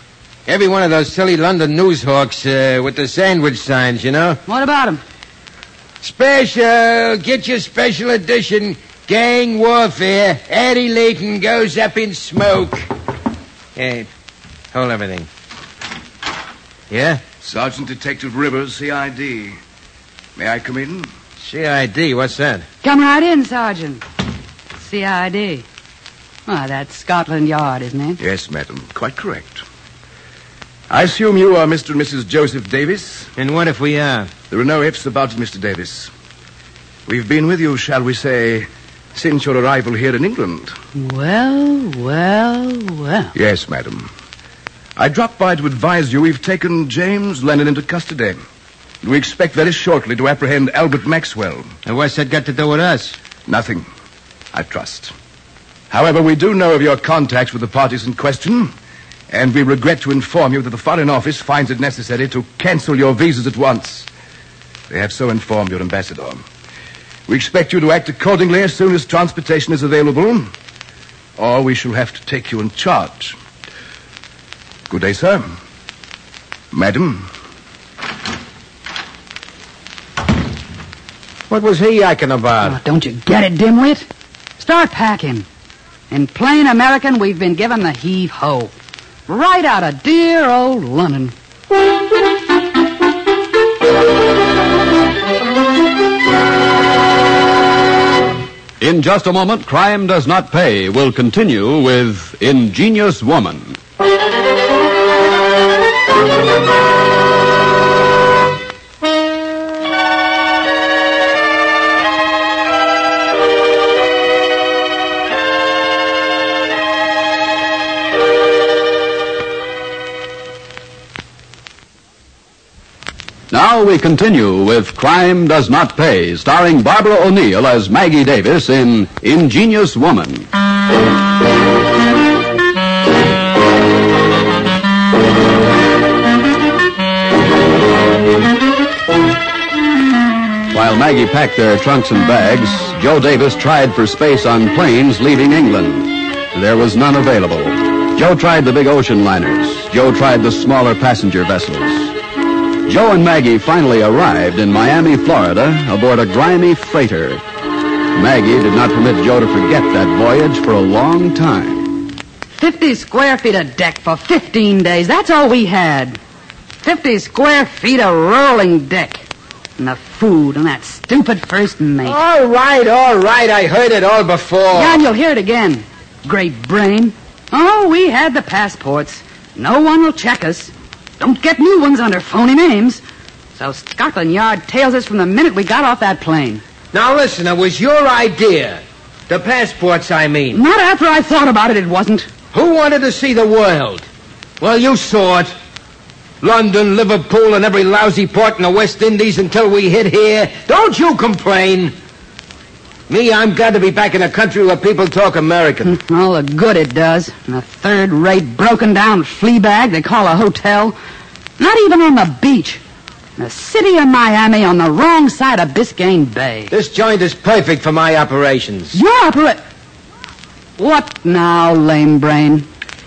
Every one of those silly London newshawks uh, with the sandwich signs, you know. What about him? Special, get your special edition. Gang warfare. Addie Layton goes up in smoke. Hey, hold everything. Yeah? Sergeant Detective Rivers, CID. May I come in? CID, what's that? Come right in, Sergeant. CID. Why, that's Scotland Yard, isn't it? Yes, madam. Quite correct. I assume you are Mr. and Mrs. Joseph Davis. And what if we uh, are? There are no ifs about it, Mr. Davis. We've been with you, shall we say, since your arrival here in England. Well, well, well. Yes, madam. I dropped by to advise you we've taken James Lennon into custody. We expect very shortly to apprehend Albert Maxwell. And what's that got to do with us? Nothing, I trust. However, we do know of your contacts with the parties in question, and we regret to inform you that the Foreign Office finds it necessary to cancel your visas at once. They have so informed your ambassador. We expect you to act accordingly as soon as transportation is available, or we shall have to take you in charge. Good day, sir. Madam. What was he yakking about? Oh, don't you get it, dimwit? Start packing. In plain American, we've been given the heave ho. Right out of dear old London. In just a moment, Crime Does Not Pay will continue with Ingenious Woman. Now we continue with Crime Does Not Pay, starring Barbara O'Neill as Maggie Davis in Ingenious Woman. While Maggie packed their trunks and bags, Joe Davis tried for space on planes leaving England. There was none available. Joe tried the big ocean liners. Joe tried the smaller passenger vessels. Joe and Maggie finally arrived in Miami, Florida, aboard a grimy freighter. Maggie did not permit Joe to forget that voyage for a long time. 50 square feet of deck for 15 days. That's all we had. 50 square feet of rolling deck. And the food and that stupid first mate. All right, all right. I heard it all before. Yeah, and you'll hear it again. Great brain. Oh, we had the passports. No one will check us. Don't get new ones under phony names. So Scotland Yard tails us from the minute we got off that plane. Now listen, it was your idea. The passports, I mean. Not after I thought about it, it wasn't. Who wanted to see the world? Well, you saw it. London, Liverpool, and every lousy port in the West Indies until we hit here. Don't you complain. Me, I'm glad to be back in a country where people talk American. All the good it does. And a third-rate, broken-down flea bag they call a hotel. Not even on the beach. The city of Miami on the wrong side of Biscayne Bay. this joint is perfect for my operations. Your opera... What now, lame brain?